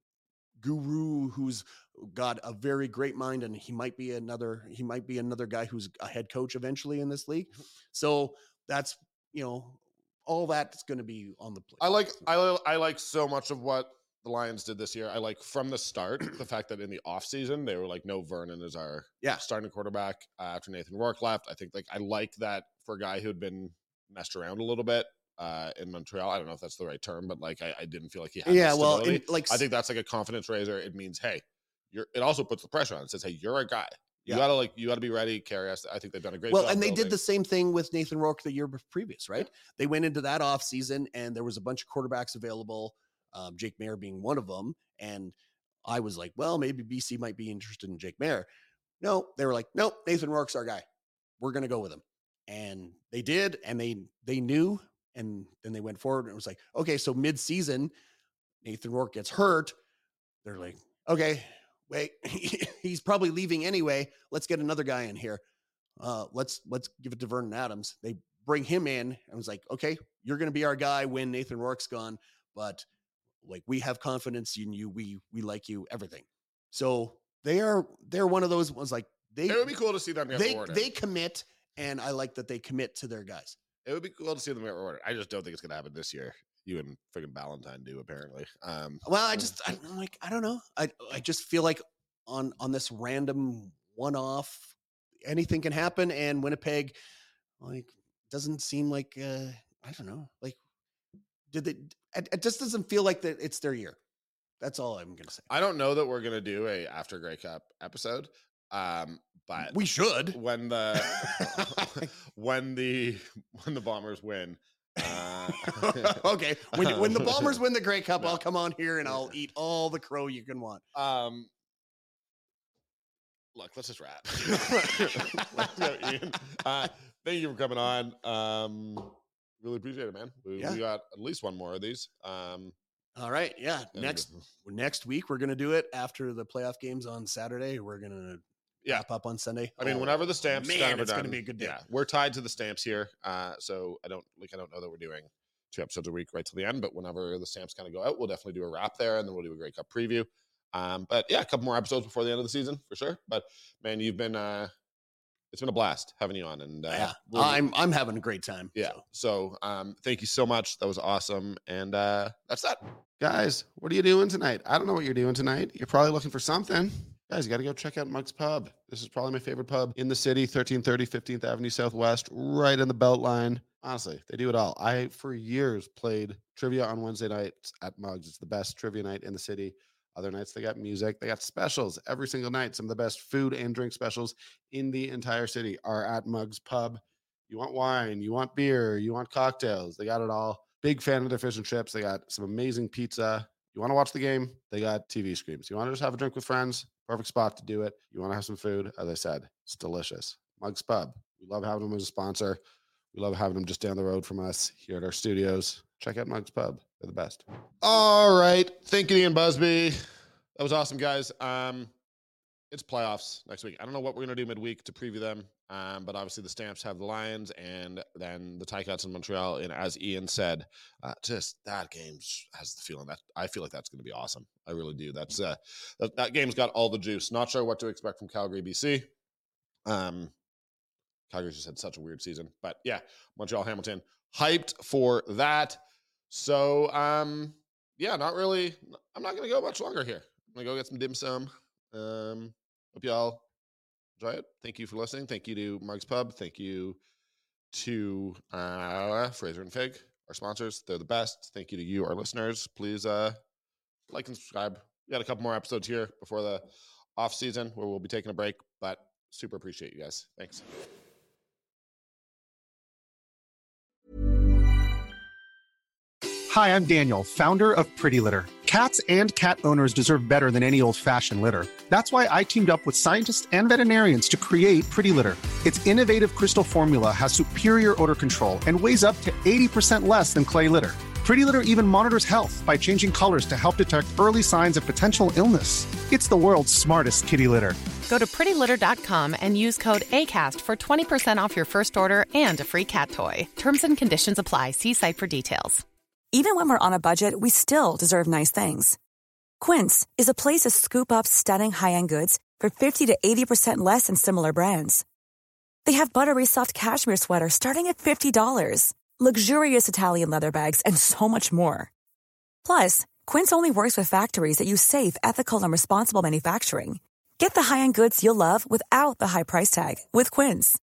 guru who's got a very great mind and he might be another he might be another guy who's a head coach eventually in this league. Mm-hmm. So that's you know all that's going to be on the plate. I like I I like so much of what the Lions did this year. I like from the start the fact that in the offseason they were like, no, Vernon is our Yeah. starting quarterback uh, after Nathan Rourke left. I think like I like that for a guy who had been messed around a little bit uh, in Montreal. I don't know if that's the right term, but like I, I didn't feel like he had. yeah, well, in, like I think that's like a confidence raiser. It means hey, you're. It also puts the pressure on. It says hey, you're a guy. You Yeah. gotta like you gotta be ready. Carry us. I think they've done a great job. well, and they did the same thing with Nathan Rourke the year previous, right? They went into that off season, and there was a bunch of quarterbacks available, um, Jake Maier being one of them. And I was like, well, maybe BC might be interested in Jake Maier. No, they were like, nope, Nathan Rourke's our guy. We're gonna go with him, and they did, and they they knew, and then they went forward, and it was like, okay, so mid season, Nathan Rourke gets hurt. They're like, okay, wait, he's probably leaving anyway. Let's get another guy in here uh, let's let's give it to Vernon Adams. They bring him in and was like, okay, you're going to be our guy when Nathan Rourke's gone, but like we have confidence in you. We we like you. Everything. So they are they're one of those ones like they It would be cool to see them get they rewarded. they commit, and I like that they commit to their guys. It would be cool to see them get rewarded. I just don't think it's gonna happen this year. You and friggin' Valentine do apparently. Um, Well, I just I, I'm like I don't know. I I just feel like on on this random one off, anything can happen, and Winnipeg like doesn't seem like uh I don't know like did they it, it just doesn't feel like that it's their year. That's all I'm gonna say. I don't know that we're gonna do a after Grey Cup episode. Um, but we should. when the when the when the Bombers win, Uh, okay. When, when the Bombers win the Grey Cup, I'll come on here and I'll eat all the crow you can want. Um, look, let's just wrap. Let's go, Ian. Uh, thank you for coming on. Um, really appreciate it, man. We, Yeah. we got at least one more of these. Um, All right. Yeah. Next next week we're gonna do it after the playoff games on Saturday. We're gonna Yeah. wrap up on Sunday. I mean, Oh, whenever the stamps man, kind of it's gonna done, be a good day. Yeah, we're tied to the stamps here, uh, so I don't like. I don't know that we're doing two episodes a week right till the end, but whenever the stamps kind of go out, we'll definitely do a wrap there, and then we'll do a Grey Cup preview. Um, but yeah, a couple more episodes before the end of the season for sure. But man, you've been uh, it's been a blast having you on, and uh, yeah. we'll- I'm I'm having a great time. yeah. so. So um, thank you so much. That was awesome, and uh, that's that. Guys, what are you doing tonight? I don't know what you're doing tonight. You're probably looking for something. Guys, you got to go check out Mug's Pub. This is probably my favorite pub in the city, 1330 15th Avenue Southwest, right in the Beltline. Honestly, they do it all. I, for years, played trivia on Wednesday nights at Mug's. It's the best trivia night in the city. Other nights, they got music. They got specials every single night. Some of the best food and drink specials in the entire city are at Mug's Pub. You want wine, you want beer, you want cocktails. They got it all. Big fan of their fish and chips. They got some amazing pizza. You want to watch the game? They got TV screens. You want to just have a drink with friends? Perfect spot to do it. You want to have some food? As I said, it's delicious. Mugs Pub. We love having them as a sponsor. We love having them just down the road from us here at our studios. Check out Mugs Pub. They're the best. All right. Thank you, Ian Busby. That was awesome, guys. Um, it's playoffs next week. I don't know what we're gonna do midweek to preview them. Um, but obviously the Stamps have the Lions and then the Ticats in Montreal. And as Ian said, uh, just that game has the feeling that I feel like that's going to be awesome. I really do. That's uh, that, that game's got all the juice. Not sure what to expect from Calgary, BC. Um, Calgary's just had such a weird season, but yeah, Montreal, Hamilton, hyped for that. So, um, yeah, not really. I'm not going to go much longer here. I'm going to go get some dim sum. Um, hope y'all enjoy it. Thank you for listening. Thank you to Mugs Pub. Thank you to uh, Fraser and Fig, our sponsors. They're the best. Thank you to you, our listeners. Please uh, like and subscribe. We got a couple more episodes here before the off season where we'll be taking a break, but super appreciate you guys. Thanks. Hi, I'm Daniel, founder of Pretty Litter. Cats and cat owners deserve better than any old fashioned litter. That's why I teamed up with scientists and veterinarians to create Pretty Litter. Its innovative crystal formula has superior odor control and weighs up to 80% less than clay litter. Pretty Litter even monitors health by changing colors to help detect early signs of potential illness. It's the world's smartest kitty litter. Go to prettylitter.com and use code ACAST for 20% off your first order and a free cat toy. Terms and conditions apply. See site for details. Even when we're on a budget, we still deserve nice things. Quince is a place to scoop up stunning high-end goods for 50 to 80% less than similar brands. They have buttery soft cashmere sweaters starting at $50, luxurious Italian leather bags, and so much more. Plus, Quince only works with factories that use safe, ethical, and responsible manufacturing. Get the high-end goods you'll love without the high price tag with Quince.